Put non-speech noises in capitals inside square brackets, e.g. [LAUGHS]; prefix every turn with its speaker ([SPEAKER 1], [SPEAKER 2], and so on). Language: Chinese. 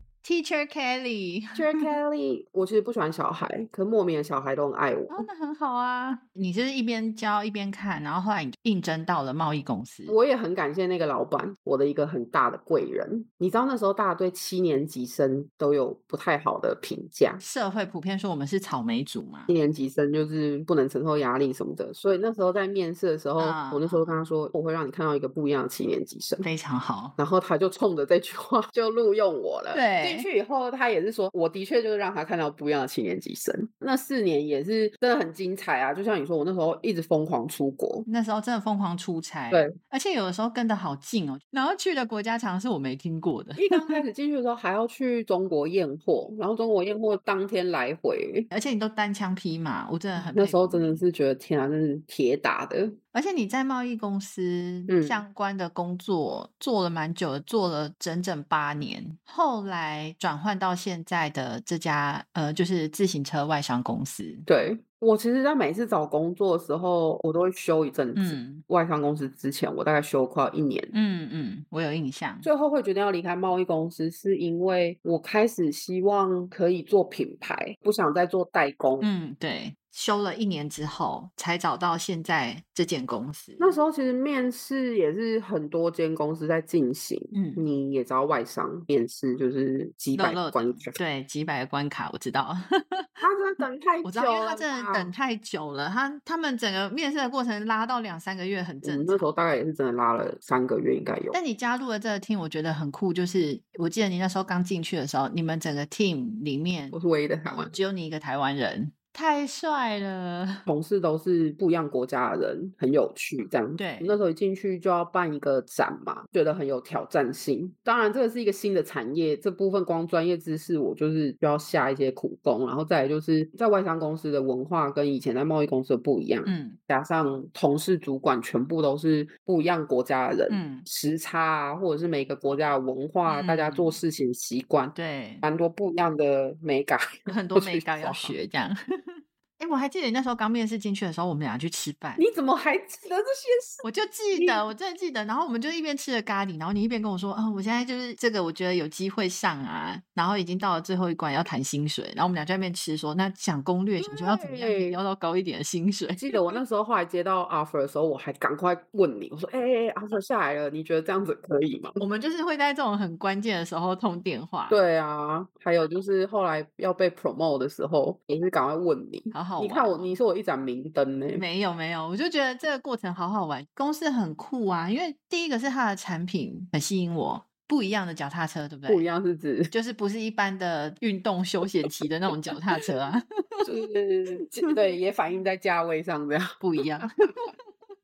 [SPEAKER 1] Teacher Kelly，[LAUGHS]
[SPEAKER 2] Jer Kelly，我其实不喜欢小孩，可是莫名的小孩都很爱我。
[SPEAKER 1] 哦，那很好啊。你是一边教一边看，然后后来你就应征到了贸易公司。
[SPEAKER 2] 我也很感谢那个老板，我的一个很大的贵人。你知道那时候大家对七年级生都有不太好的评价，
[SPEAKER 1] 社会普遍说我们是草莓族嘛
[SPEAKER 2] 一，年级生就是不能承受压力什么的，所以那时候在面试的时候，
[SPEAKER 1] 啊
[SPEAKER 2] 我那时候跟他说，我会让你看到一个不一样的七年级生。
[SPEAKER 1] 非常好。
[SPEAKER 2] 然后他就冲着这句话就录用我了。
[SPEAKER 1] 对
[SPEAKER 2] 进去以后，他也是说，我的确就是让他看到不一样的七年级生。那四年也是真的很精彩啊！就像你说，我那时候一直疯狂出国，
[SPEAKER 1] 那时候真的疯狂出差，
[SPEAKER 2] 对，
[SPEAKER 1] 而且有的时候跟的好近哦，然后去的国家常常是我没听过的，
[SPEAKER 2] 一刚开始进去的时候还要去中国验货，然后中国验货当天来回，
[SPEAKER 1] 而且你都单枪匹马，我真的很
[SPEAKER 2] 那
[SPEAKER 1] 佩
[SPEAKER 2] 时候
[SPEAKER 1] 服
[SPEAKER 2] 真
[SPEAKER 1] 你
[SPEAKER 2] 的是觉得天啊，真是铁打的。
[SPEAKER 1] 而且你在贸易公司
[SPEAKER 2] 嗯
[SPEAKER 1] 相关的工作、做了蛮久的，做了整整八年，后来转换到现在的这家呃，就是自行车外商公司。
[SPEAKER 2] 对我其实，在每次找工作的时候，我都会休一阵子。
[SPEAKER 1] 嗯
[SPEAKER 2] 外商公司之前，我大概休快要一年。
[SPEAKER 1] 嗯嗯，我有印象。
[SPEAKER 2] 最后会决定要离开贸易公司，是因为我开始希望可以做品牌，不想再做代工。
[SPEAKER 1] 嗯，对，休了一年之后才找到现在这间公司。
[SPEAKER 2] 那时候其实面试也是很多间公司在进行，
[SPEAKER 1] 嗯
[SPEAKER 2] 你也知道外商面试就是几
[SPEAKER 1] 乐
[SPEAKER 2] 百
[SPEAKER 1] 乐
[SPEAKER 2] 个
[SPEAKER 1] 的
[SPEAKER 2] 关卡，
[SPEAKER 1] 对几百个关卡，我知道，
[SPEAKER 2] 他真的等太久了啦，
[SPEAKER 1] 我知道，因为他真
[SPEAKER 2] 啊
[SPEAKER 1] 的等太久了，他他们整个面试的过程拉到两三个月，很
[SPEAKER 2] 我
[SPEAKER 1] 正常。
[SPEAKER 2] 们嗯那时候大概也是真的拉了三个月，应该有。
[SPEAKER 1] 但你加入了这个 team，我觉得很酷。就是我记得你那时候刚进去的时候，你们整个 team 里面
[SPEAKER 2] 我是唯一的台湾
[SPEAKER 1] 呃只有你一个台湾人，太帅了。
[SPEAKER 2] 同事都是不一样国家的人，很有趣。这样，
[SPEAKER 1] 对
[SPEAKER 2] 那时候一进去就要办一个展嘛，觉得很有挑战性。当然，这个是一个新的产业，这部分光专业知识我就是需要下一些苦功，然后再来就是在外商公司的文化跟以前在贸易公司的不一样，
[SPEAKER 1] 嗯
[SPEAKER 2] 加上同事主管全部都是不一样国家的人，
[SPEAKER 1] 嗯，
[SPEAKER 2] 时差啊，或者是每个国家的文化啊，大家做
[SPEAKER 1] 嗯
[SPEAKER 2] 事情习惯，
[SPEAKER 1] 对，
[SPEAKER 2] 啊蛮多不一样的美感。 [LAUGHS]
[SPEAKER 1] 有很
[SPEAKER 2] 我
[SPEAKER 1] 多
[SPEAKER 2] 觉
[SPEAKER 1] 美
[SPEAKER 2] 得
[SPEAKER 1] 感要
[SPEAKER 2] 哇
[SPEAKER 1] 学这样。哎、 [LAUGHS] 哎，我还记得你那时候刚面试进去的时候，我们俩去吃饭，
[SPEAKER 2] 你怎么还记得这些事？
[SPEAKER 1] 我就记得，我真的记得。然后我们就一边吃着咖喱，然后你一边跟我说：“啊、我现在就是这个，我觉得有机会上啊。”然后已经到了最后一关，要谈薪水。然后我们俩就在那边吃说，那想攻略，想说要怎么样可以
[SPEAKER 2] 对
[SPEAKER 1] 要到高一点的薪水。 [LAUGHS]
[SPEAKER 2] 记得我那时候后来接到 offer 的时候，我还赶快问你，我说：“哎、欸、，offer 下来了，你觉得这样子可以吗
[SPEAKER 1] 我们就是会在这种很关键的时候通电话？”，
[SPEAKER 2] 对啊，还有就是后来要被 promote 的时候，也是赶快问你。
[SPEAKER 1] 好好玩。哦
[SPEAKER 2] 你看我，你是我一盏明灯呢、
[SPEAKER 1] 没有没有，我就觉得这个过程好好玩，公司很酷啊。因为第一个是它的产品很吸引我，不一样的脚踏车，对不对？
[SPEAKER 2] 不一样是指
[SPEAKER 1] 就是不是一般的运动休闲骑的那种脚踏车啊， [LAUGHS]
[SPEAKER 2] 就是对，也反映在价位上这样。 [LAUGHS]
[SPEAKER 1] 不一样。